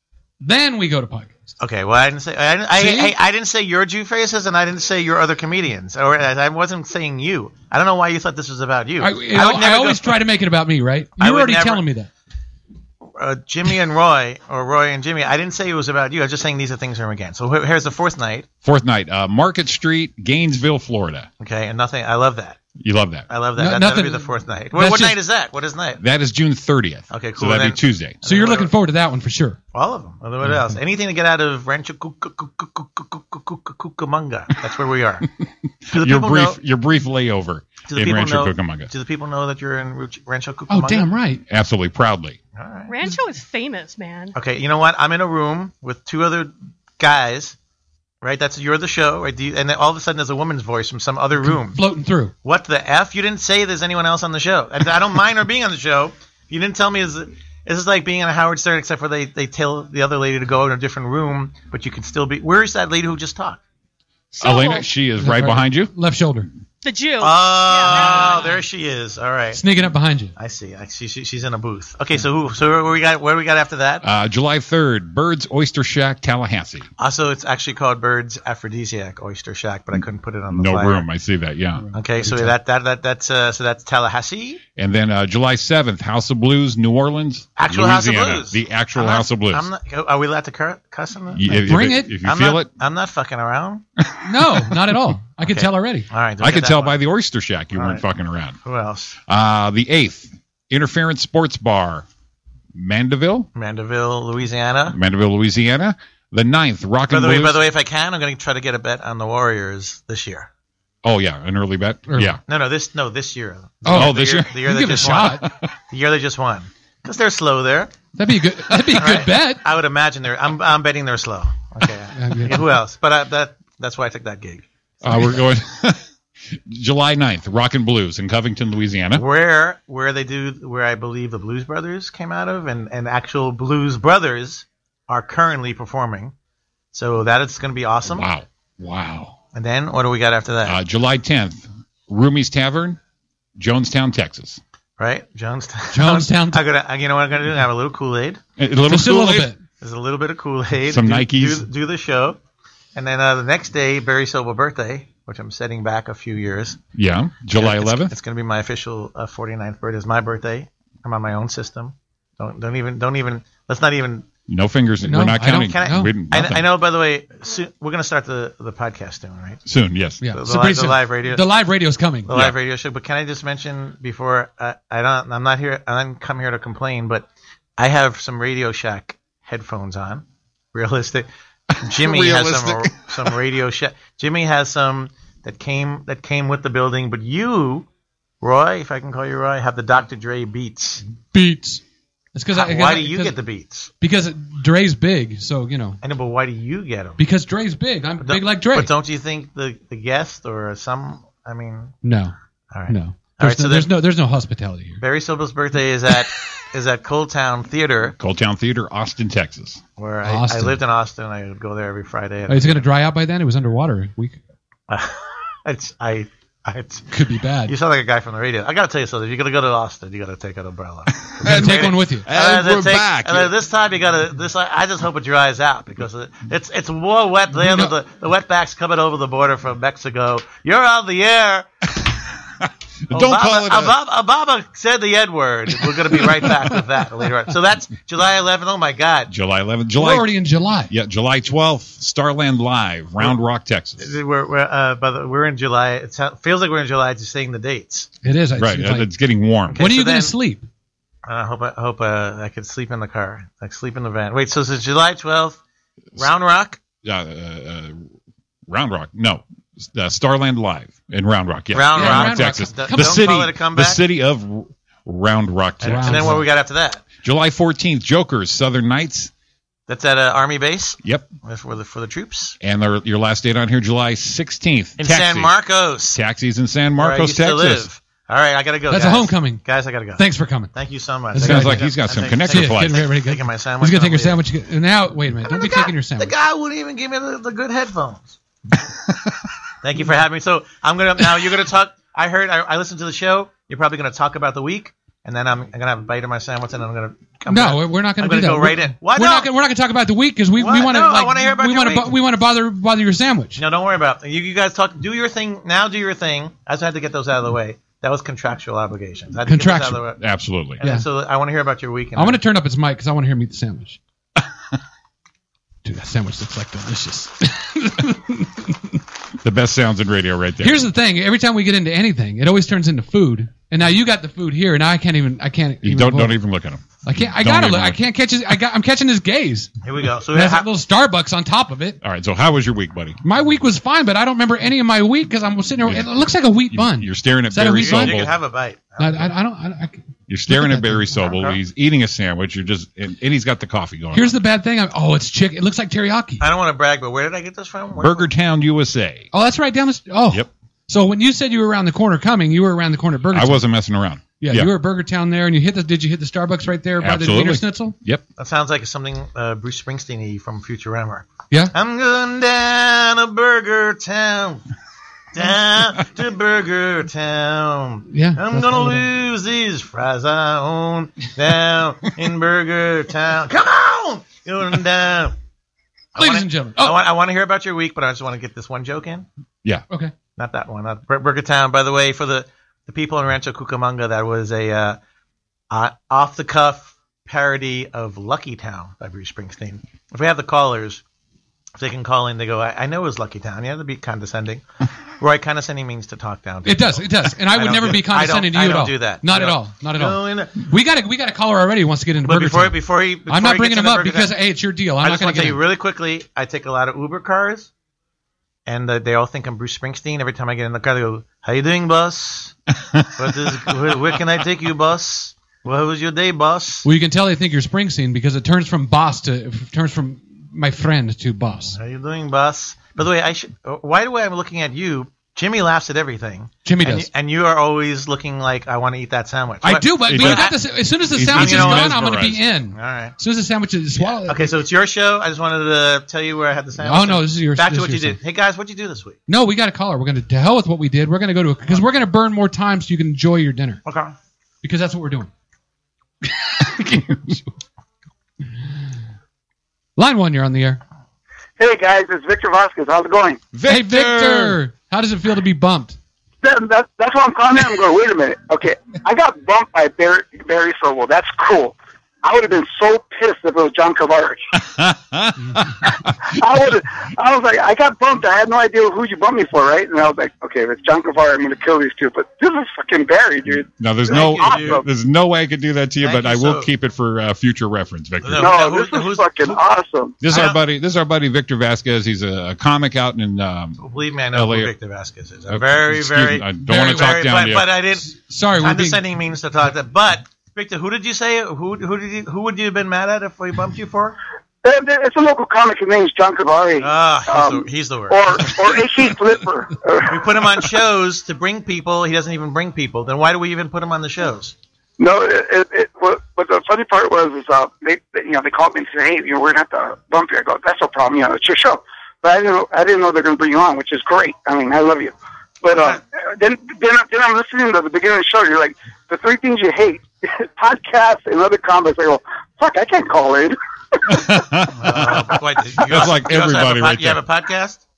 Then we go to podcast. so- okay, well, I didn't say I, didn't- I, See? I, I didn't say your Jew faces, and I didn't say your other comedians, or I I wasn't saying you. I don't know why you thought this was about you. I, I, I always try to make it about me, right? I You're would already never- telling me that. uh, Jimmy and Roy, or Roy and Jimmy. I didn't say it was about you. I was just saying these are things I'm against. So here- here's the fourth night. Fourth night, uh, Market Street, Gainesville, Florida. Okay, and nothing. I love that. You love that. I love that. No- that nothing- that'll be the fourth night. What, that's what just- night is that? What is night? That is June 30th. Okay, So cool. that'd Then- be Tuesday. So you're what- looking forward to that one for sure. All of them. What what else? Mm-hmm. Anything to get out of Rancho Cucamonga. That's where we are. Do the Your people brief, know- your brief layover do the in people Rancho know- Cucamonga. Do the people know that you're in Ru- Rancho Oh, Cucamonga? damn right. Absolutely proudly. All right. Rancho is famous, Uh, man. Okay, you know what? I'm in a room with two other guys. Right, that's you're the show, right? Do you- and then all of a sudden, there's a woman's voice from some Mm-hmm. other room. Floating through. What the f? You didn't say there's anyone else on the show. I, I don't mind her being on the show. You didn't tell me. Is this is like being on a Howard Stern, except for they they tell the other lady to go in a different room, but you can still be. Where is that lady who just talked? So, Elena, she is right behind you. Left shoulder. the Jew. Oh, Yeah. there she is. All right. Sneaking up behind you. I see. I see. She, she's in a booth. Okay, so who? So where, where we got? Where we got after that? Uh, July 3rd, Birds Oyster Shack, Tallahassee. also, it's actually called Birds Aphrodisiac Oyster Shack, but I couldn't put it on the No flyer. room. I see that. Yeah. Okay, so that that that that's uh, so that's Tallahassee. And then uh, July 7th, House of Blues, New Orleans, Actual House of Louisiana. Blues. The actual I'm not- House of Blues. I'm not, are we allowed to cur- cuss in that? You- if- if Bring it. If you I'm feel not, it. I'm not fucking around. No, not at all. I can Okay. tell already. All right. I could tell by the Oyster Shack you All weren't right. fucking around. Who else? Uh, the 8th, Interference Sports Bar, Mandeville, Mandeville, Louisiana. Mandeville, Louisiana. The 9th, Rock By and the Blues. way, by the way, if I can, I'm going to try to get a bet on the Warriors this year. Oh, yeah, an early bet. Early. Yeah. No, no, this no, this year. Oh, the this year? The year You they give it a just won. shot. The year they just won. Because they're slow there. That'd be a good. That'd be a good Right. bet. I would imagine they're. I'm, I'm betting they're slow. Okay. good. Who else? But I, that that's why I took that gig. Uh, we're going July 9th, Rock and Blues in Covington, Louisiana. Where where they do where I believe the Blues Brothers came out of, and and actual Blues Brothers are currently performing. So that is going to be awesome. Wow. Wow. And then what do we got after that? Uh, July 10th, Roomie's Tavern, Jonestown, Texas. right, Jonestown. Jonestown. I'm gonna. You know what I'm gonna do? Have a little Kool Aid. A little, Just a Kool-Aid. little bit. There's a little bit of Kool Aid. Some do, Nikes. Do, do the show, and then uh, the next day, Barry Sobel birthday, which I'm setting back a few years. Yeah. July It's- 11th. It's, going to be my official uh, 49th birthday. It's my birthday. I'm on my own system. Don't don't even don't even. Let's not even No fingers. No, We're not I don't- counting. can I- We didn't- I, nothing. I know. By the way, soon, we're going to start the, the podcast soon, right? Soon, yes. Yeah. The- the So li- pretty the soon. live radio- The live radio's coming. The live radio show. But can I just mention before I, I don't? I'm not here. I didn't come here to complain, but I have some Radio Shack headphones on. Realistic. Jimmy Realistic. has some some Radio Shack. Jimmy has some that came that came with the building, but you. Roy, if I can call you Roy, have the Dr. Dre beats. Beats. That's because Why do you get the beats? because Dre's big, so you know I know, but why do you get them? because Dre's big. I'm Don't- big like Dre. But don't you think the, the guest or some? I mean, No, all right. no. There's, right, so no, then- there's no there's no hospitality here. Barry Sobel's birthday is at is at Cold Town Theater, Cold Town Theater, Austin, Texas. where I, I Austin. lived in Austin. I would go there every Friday. Oh, Is it going to dry out by then? It was underwater. We It's, I, I it's, could be bad. you sound like a guy from the radio. I gotta tell you something. If you're gonna go to Austin, you gotta take an umbrella. You gotta take one with you. And then we're take- back. and then this time you gotta. This I, I just hope it dries out because it, it's it's more wet there. than The the wetbacks coming over the border from Mexico. You're on the air. Don't Obama, call it. a- Obama, Obama said the N word. We're going to be right back with that later on. So that's July 11th. Oh my God, July 11th. We're July. already in July. yeah, July 12th. Starland Live, Round Rock, Texas. we're we're uh, by the, we're in July. It sound- feels like we're in July. Just seeing the dates. It is. It Right. seems like- It's getting warm. Okay. when are so you going then- to sleep? And I hope I hope uh, I could sleep in the car, like sleep in the van. Wait, so this is July 12th, Round Rock, Uh, uh, uh, Round Rock. No. Uh, Starland Live in Round Rock. Yeah. Round Rock. Texas. Don't- the don't city. call it a comeback. The city of R- Round Rock, and, Texas. Round then what we got after that? July 14th, Jokers, Southern Knights. That's at an army base Yep. That's for the for the troops And their, your last date on here, July 16th. Taxi. in San Marcos. Taxis in San where I Marcos, used to Texas. live. All right, I gotta go. That's guys. a homecoming. guys. I gotta go. Thanks for coming. Thank you so much. This I sounds gotta like go. he's got I'm some taking- connector See ya. flights. Getting ready to go. Taking my sandwich. He's going to take I'm your leaving. sandwich. and Now, wait a minute. Don't be taking your The sandwich. guy wouldn't even give me the, the good headphones. Thank you for having me. So I'm gonna now you're gonna talk. I heard I, I listened to the show. You're probably gonna talk about the week, and then I'm, I'm gonna have a bite of my sandwich, and I'm gonna come No, back. we're- we're not going I'm to do gonna that. go right We're- in. Why we're not? not? gonna- We're not going to talk about the week because we, we Why? want to. No, I like, wanna hear about we your wanna week. bo- we want to bother bother your sandwich. No, don't worry about it. You, you guys talk. Do your thing now. Do your thing. I just had to get those out of the way. That was contractual obligations. I had to get those out of the Contractual. way. Absolutely. And then, Yeah. So I want to hear about your weekend. I want to turn up its mic because I want to hear him eat the sandwich. Dude, that sandwich looks like delicious. The best sounds in radio right there. Here's the thing: every time we get into anything, it always turns into food. And now you got the food here, and I can't even. I can't. you even don't, vote. don't even look at him. I can't. I don't gotta even look. I look. can't catch his. I got. I'm catching his gaze. Here we go. So And we There's ha- that little Starbucks on top of it. All right. So, how was your week, buddy? My week was fine, but I don't remember any of my week because I'm sitting there. It looks like a wheat bun. You're staring at Is that a Barry wheat bun? you can Sobel. have a bite. I, I, I don't. I, I, You're staring Look at at that Barry thing. Sobel. Okay. He's eating a sandwich. You're just and, and he's got the coffee going. here's the bad thing. I'm, oh, it's chick. It looks like teriyaki. I don't want to brag, but where did I get this from? on. Where- Burger Town, USA. Oh, that's right down the. St- oh, Yep. So when you said you were around the corner coming, you were around the corner at Burger. I Town. wasn't messing around. Yeah, you were at Burger Town there, and you hit the. Did you hit the Starbucks right there by Absolutely. the Wiener Schnitzel? Yep. That sounds like something uh, Bruce Springsteen from Futurama. Yeah. I'm going down to Burger Town. Down to Burger Town. Yeah. I'm that's gonna what it is. lose these fries I own down in Burger Town. Come on, going down. I Ladies wanna- and gentlemen. I Oh, want, I want to hear about your week, but I just want to get this one joke in. okay. Not that one. Not Bur- Burger Town. By the way, for the, the people in Rancho Cucamonga, that was a uh, uh, off the cuff parody of Lucky Town by Bruce Springsteen. If we have the callers, if they can call in, they go, I, I know it was Lucky Town. You have to be condescending. Roy, condescending means to talk down. to It does. It does. And I would don't never do- I be don't- condescending to I you at don't all. do that. Not I at don't- all. Not at all. No, no. We got a we got a caller already who wants to get into But Burger before, Town. before he, before I'm he not bringing gets him into up Burger because Town, hey, it's your deal. I'm I not just going want to to get tell you in. really quickly. I take a lot of Uber cars, and uh, they all think I'm Bruce Springsteen. Every time I get in the car, they go, "How you doing, boss? What is, where, where can I take you, boss? What was your day, boss? Well, you can tell they think you're Springsteen because it turns from boss to it turns from my friend to boss. How you doing, boss? By the way, I should. uh, Why do I'm looking at you? Jimmy laughs at everything, Jimmy and, does. you, and you are always looking like I want to eat that sandwich. I What- do, but, He but you does. got this. As soon as the He's sandwich is being gone, I'm going to be in. mesmerized. All right. As soon as the sandwich is swallowed. Okay, so it's your show. I just wanted to tell you where I had the sandwich. Oh, no, this is your- Back this to is what you your did. Hey guys, what'd you do this week? No, we got a caller. We're going to to hell with what we did. We're going to go to because we're going to burn more time so you can enjoy your dinner Okay. because that's what we're doing. Line one, you're on the air. Hey guys, it's Victor Vasquez. How's it going? Victor! Hey, Victor, how does it feel to be bumped? That, that, that's why I'm calling in. I'm going, wait a minute. Okay, I got bumped by Barry, Barry Sobel. That's cool. I would have been so pissed if it was John Kovacic. I would. I was like, I got bumped. I had no idea who you bumped me for, right? And I was like, okay, if it's John Kovacic, I'm going to kill these two. But this is fucking Barry, dude. no, there's Thank no, you, dude. there's no way I could do that to you, Thank but you, I will so- keep it for uh, future reference, Victor. No. No, who- this who's- is fucking who- awesome. This is I our don't- buddy. This is our buddy Victor Vasquez. He's a, a comic out in. Um, Believe me, I know Elliot. who Victor Vasquez is. I'm okay, very, excuse very, me, I don't very, want to talk very- down but, to you. but I didn't. Sorry, we're being. Condescending means to talk that. But Victor, who did you say? Who who did you, who would you have been mad at if we bumped you for? There- there- It's a local comic. His name's John Kovacic. Ah, he's, Um, the, he's the worst. or or Icky Flipper. we put him on shows to bring people. He doesn't even bring people. Then why do we even put him on the shows? No, it, it, it, what, what the funny part was is uh, they, they you know they called me and said, hey, you know, we're gonna have to bump you. I go, that's no problem. You know, it's your show. But I didn't know I didn't know they're gonna bring you on, which is great. I mean, I love you. But uh, then then I- then I'm listening to the beginning of the show. You're like the three things you hate: podcasts and other comics. I go, fuck, I can't call in. Uh, what, you also- like you also have a everybody pod- right You have a podcast?